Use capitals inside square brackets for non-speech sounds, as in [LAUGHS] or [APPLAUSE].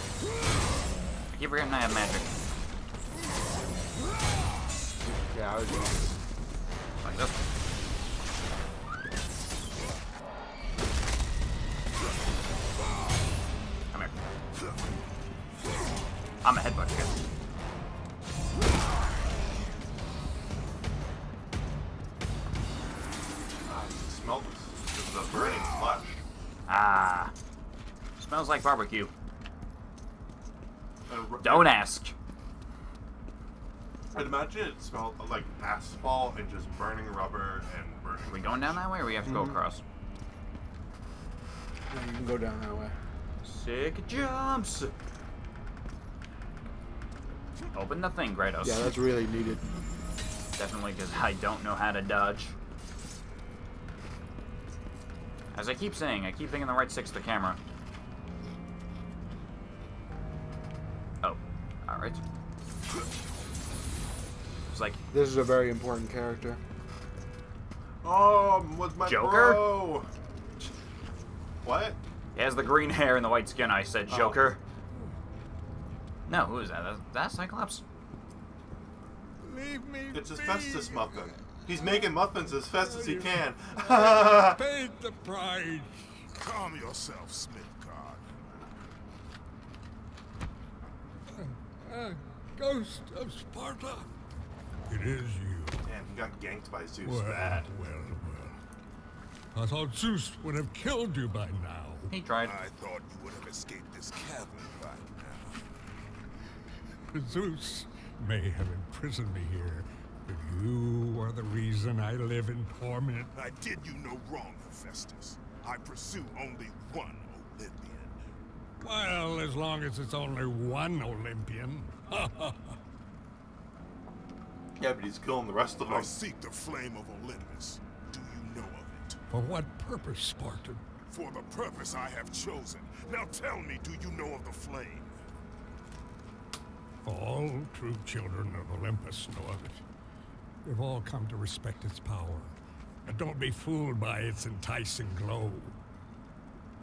I keep forgetting I have magic. Yeah, I was doing Like this. Barbecue. Uh, don't ask. I'd imagine it smelled like asphalt and just burning rubber and burning. Are we going down that way or we have to go mm-hmm. across? Yeah, you can go down that way. Sick jumps! Open the thing, Kratos. Yeah, that's really needed. Definitely because I don't know how to dodge. As I keep saying, I keep thinking the right stick's the camera. Like, This is a very important character. Oh, what's my Joker? bro? What? he has the green hair and the white skin. I said Oh. Joker. No, who is that? That, that Cyclops? Leave me It's his be. Festus muffin. He's making muffins as fast as he can. [LAUGHS] Paid the price. Calm yourself, Smith God. Uh, ghost of Sparta. It is you. Damn, he got ganked by Zeus Well, bad. well, well. I thought Zeus would have killed you by now. He tried. I thought you would have escaped this cavern by now. [LAUGHS] Zeus may have imprisoned me here, but you are the reason I live in torment. I did you no wrong, Hephaestus. I pursue only one Olympian. Well, as long as it's only one Olympian. [LAUGHS] Yeah, but he's killing the rest of I seek the flame of Olympus. Do you know of it? For what purpose, Spartan? For the purpose I have chosen. Now tell me, do you know of the flame? All true children of Olympus know of it. They've all come to respect its power. And don't be fooled by its enticing glow.